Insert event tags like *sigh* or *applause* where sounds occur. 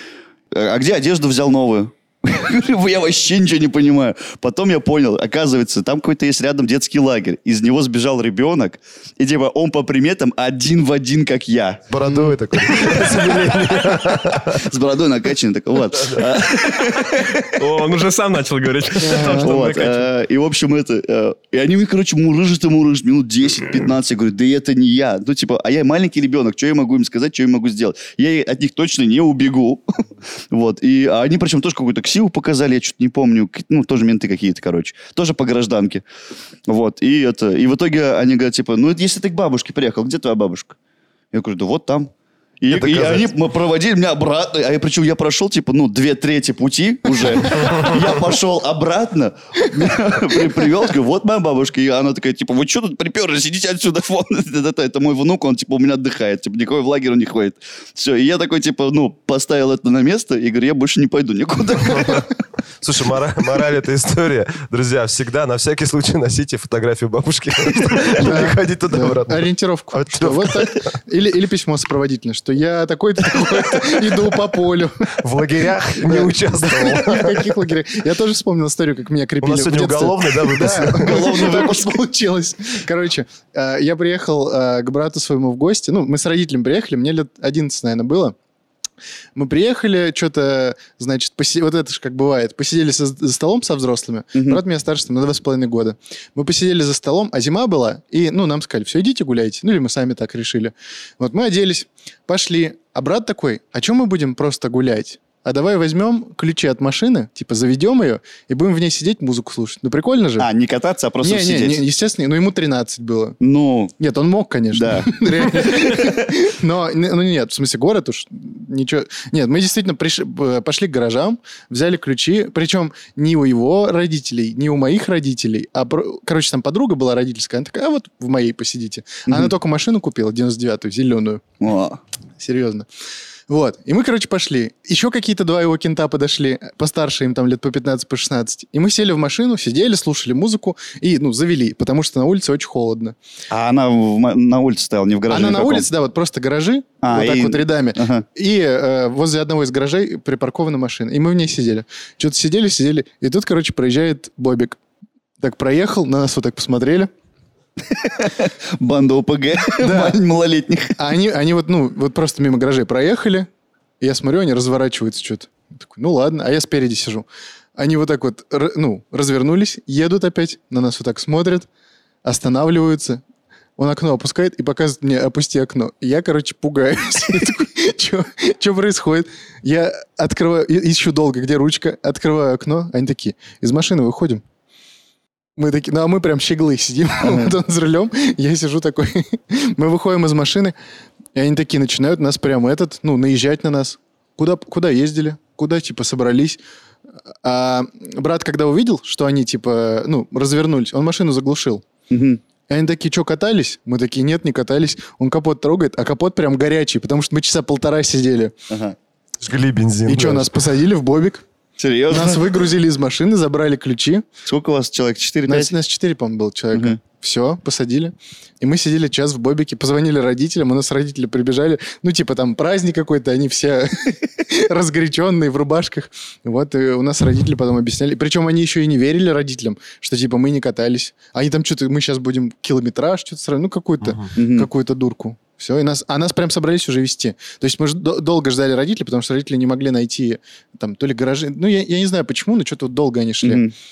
А где одежду взял новую? *laughs* Я говорю, Я вообще ничего не понимаю. Потом я понял, оказывается, там какой-то есть рядом детский лагерь. Из него сбежал ребенок, и типа он по приметам один в один, как я. бородой такой. С бородой накачанный такой. Вот. Он уже сам начал говорить. о том, что он Вот, накачан. э, и, в общем, это... э, И они мне, короче, мурыжат и мурыжат минут 10-15. Я говорю, да это не я. Ну, типа, а я маленький ребенок, что я могу им сказать, что я могу сделать? Я от них точно не убегу. *laughs* Вот, и а они, причем, тоже какую-то ксиву показали, я что-то не помню. К- Ну, тоже менты какие-то, короче. Тоже по гражданке. Вот, и это... И в итоге они говорят, типа, ну, если ты к бабушке приехал, где твоя бабушка? Я говорю, да вот там. И, Это и казалось. они м- проводили меня обратно. А я, причем я прошел, типа, ну, две трети пути *laughs* уже. Я пошел обратно, *laughs* при- привел, говорю, вот моя бабушка. И она такая, типа, вы что тут приперлись? Идите отсюда вон. *laughs* Это это мой внук, он, типа, у меня отдыхает. Типа, никакой в лагерь он не ходит. Все, и я такой, типа, ну, поставил это на место и говорю, я больше не пойду никуда. Слушай, мора- мораль этой истории, друзья, всегда на всякий случай носите фотографию бабушки, *laughs* чтобы не ходить Да, туда-обратно. Ориентировку. Ориентировка. Что, вот так. Или, или письмо сопроводительное, что я такой-то, такой-то, иду по полю. А В лагерях не участвовал. *laughs* Никаких лагерей. Я тоже вспомнил историю, как меня У крепили нас в сегодня детстве. уголовный, да, выпуск? Уголовный выпуск получилось. Короче, э, я приехал э, к брату своему в гости. Ну, мы с родителями приехали, мне лет 11, наверное, было. Мы приехали, что-то, значит, поси- вот это же как бывает, посидели со- за столом со взрослыми. Мгм. Брат меня старше там, на два с половиной года. Мы посидели за столом, а зима была, и, ну, нам сказали, все, идите гуляйте. Ну, или мы сами так решили. Вот мы оделись, пошли, а брат такой, а чем мы будем просто гулять? А давай возьмем ключи от машины, типа заведем ее, и будем в ней сидеть, музыку слушать. Ну, прикольно *laughs* же. А, не кататься, а просто Не, не, не, сидеть. естественно, но ему 13 было. Ну, Нет, он мог, конечно. да. Реально. *laughs* Но н- ну, нет, в смысле, город уж ничего. Нет, мы действительно приш- э, пошли к гаражам, взяли ключи. Причем не у его родителей, не у моих родителей, а про- короче, там подруга была родительская, она такая, а вот в моей посидите. А Она Мгм. только машину купила, 99-ю, зеленую. О, Серьезно. Вот. И мы, короче, пошли. Еще какие-то два его кента подошли, э, постарше им там лет по 15, по 16. И мы сели в машину, сидели, слушали музыку и, ну, завели, потому что на улице очень холодно. А она в ма- на улице стояла, не в гараже Она на никаком. улице, да, вот просто гаражи, А, вот так и- вот рядами. Ага. И э, возле одного из гаражей припаркована машина. И мы в ней сидели. Что-то сидели, сидели. И тут, короче, проезжает Бобик. Так проехал, на нас вот так посмотрели. Банда ОПГ, Да. мал- *laughs* малолетних. А они, они вот, ну, вот просто мимо гаражей проехали. И Я смотрю, они разворачиваются что-то. Я Такой, ну ладно, а я спереди сижу. Они вот так вот, р- ну, развернулись, едут опять, на нас вот так смотрят, останавливаются. Он окно опускает и показывает мне, опусти окно. И Я, короче, пугаюсь. *laughs* Я такой, что происходит? Я открываю, и- ищу долго, где ручка, открываю окно. Они такие, из машины выходим. Мы такие, ну а мы прям щеглы сидим, *laughs* вот он за рулем, я сижу такой. *laughs* Мы выходим из машины, и они такие начинают нас прям этот, ну, наезжать на нас. Куда, куда ездили? Куда, типа, собрались? А брат, когда увидел, что они, типа, ну, развернулись, он машину заглушил. Мгм. И они такие, что, катались? Мы такие, нет, не катались. Он капот трогает, а капот прям горячий, потому что мы часа полтора сидели. Ага. Жгли бензин. И что, да. нас посадили в бобик, Серьезно? нас выгрузили из машины, забрали ключи. Сколько у вас человек? Четыре, Нас, пять? нас четыре, по-моему, было человека. Мгм. Все, посадили. И мы сидели час в бобике, позвонили родителям, у нас родители прибежали. Ну, типа там праздник какой-то, они все *laughs* разгоряченные в рубашках. Вот, и у нас родители потом объясняли. Причем они еще и не верили родителям, что типа мы не катались. Они там что-то, мы сейчас будем километраж, что-то сравнивать, ну, какую-то Мгм. какую-то дурку. Все, и нас, а нас прям собрались уже вести. То есть мы ж до- долго ждали родителей, потому что родители не могли найти там то ли гаражи. Ну, я, я не знаю почему, но что-то вот долго они шли. Мгм.